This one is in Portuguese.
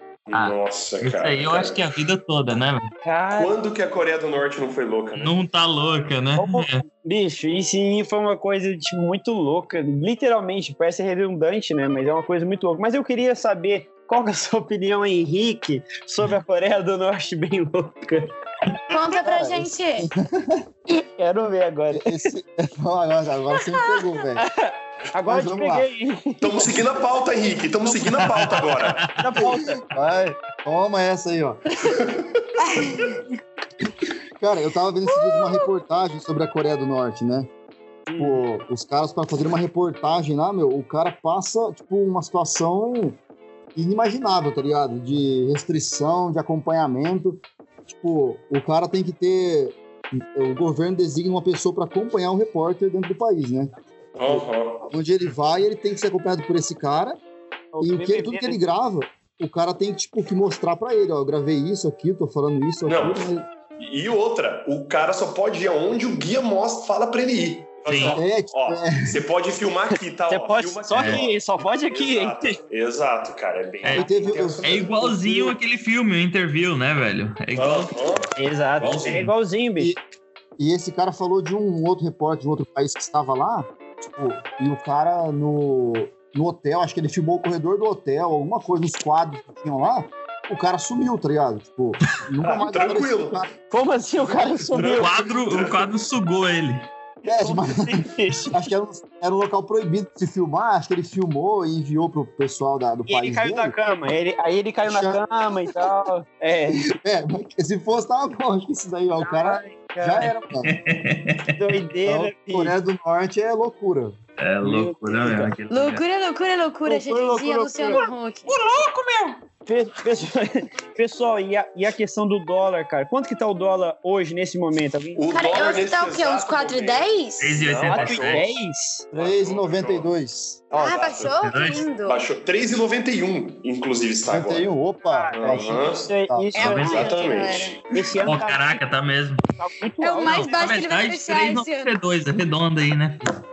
Nossa, Ah, Isso cara. aí eu acho que é a vida toda, né? velho? Quando que a Coreia do Norte não foi louca, né? Não tá louca, né? Bicho, e sim, foi uma coisa tipo, muito louca. Literalmente, parece redundante, né? Mas é uma coisa muito louca. Mas eu queria saber qual que é a sua opinião, Henrique, sobre a Coreia do Norte bem louca. Conta pra gente. Quero ver agora. agora, agora você me pegou, velho. Agora Mas eu te vamos lá. peguei. Estamos seguindo a pauta, Henrique. Estamos seguindo a pauta agora. Na pauta. Vai, toma essa aí, ó. Cara, eu tava vendo esse vídeo uma reportagem sobre a Coreia do Norte, né? Tipo, os caras pra fazer uma reportagem lá, meu, o cara passa, tipo, uma situação inimaginável, tá ligado? De restrição, de acompanhamento. Tipo, o cara tem que ter. O governo designa uma pessoa pra acompanhar o repórter dentro do país, né? Onde ele vai, ele tem que ser acompanhado por esse cara. e o que, BBB, tudo que né? ele grava, o cara tem tipo, que mostrar pra ele, ó, eu gravei isso aqui, tô falando isso, Não. aquilo. mas- E outra, o cara só pode ir aonde o guia mostra, fala pra ele ir. Fala assim, ó, É, tipo, ó, você pode filmar aqui, tá? Você ó, pode, filma só ó. aqui, só pode aqui. hein? Exato, cara. É bem. É, é igualzinho aquele filme, o Interview, né, velho? É igual. Exato. Igualzinho. É igualzinho, bicho. E esse cara falou de um outro repórter de um outro país que estava lá, tipo, e o cara no, no hotel, acho que ele filmou o corredor do hotel, alguma coisa, nos quadros que tinham lá, o cara sumiu, tá ligado? Tipo, nunca mais apareceu Ah, Tranquilo. o cara. Como assim o cara O sumiu? quadro, o quadro sugou ele. É, mas- assim, acho que era um, era um local proibido de se filmar, acho que ele filmou e enviou pro pessoal da- do E país ele caiu dele. da cama. Ele, aí ele caiu na Já- cama e tal. É. É, mas se fosse, tava bom, acho que isso daí, ó, o cara já era, mano. Que doideira, Então, Coreia do Norte é loucura. É loucura mesmo. aquele lugar. Loucura, loucura, loucura. Já Loucura, dizia loucura, Luciano Huck. Pe- Pessoal, pessoal, e, a, e a questão do dólar, cara? Quanto que tá o dólar hoje, nesse momento? Alguém... O Cara, dólar eu acho que tá o nesse quê? Uns exato 4,10? tá 6,87. 10? 3,92. Ah, baixou? Que lindo. Baixou 3,91, inclusive, está Tá agora. 91, opa. tá Aham. Isso, é- isso É é- o Exatamente. esse ano Pô, tá, caraca, tá mesmo. tá muito É o alto. mais Na baixo que ele vai verdade, fechar esse ano. 3,92, arredonda aí, né?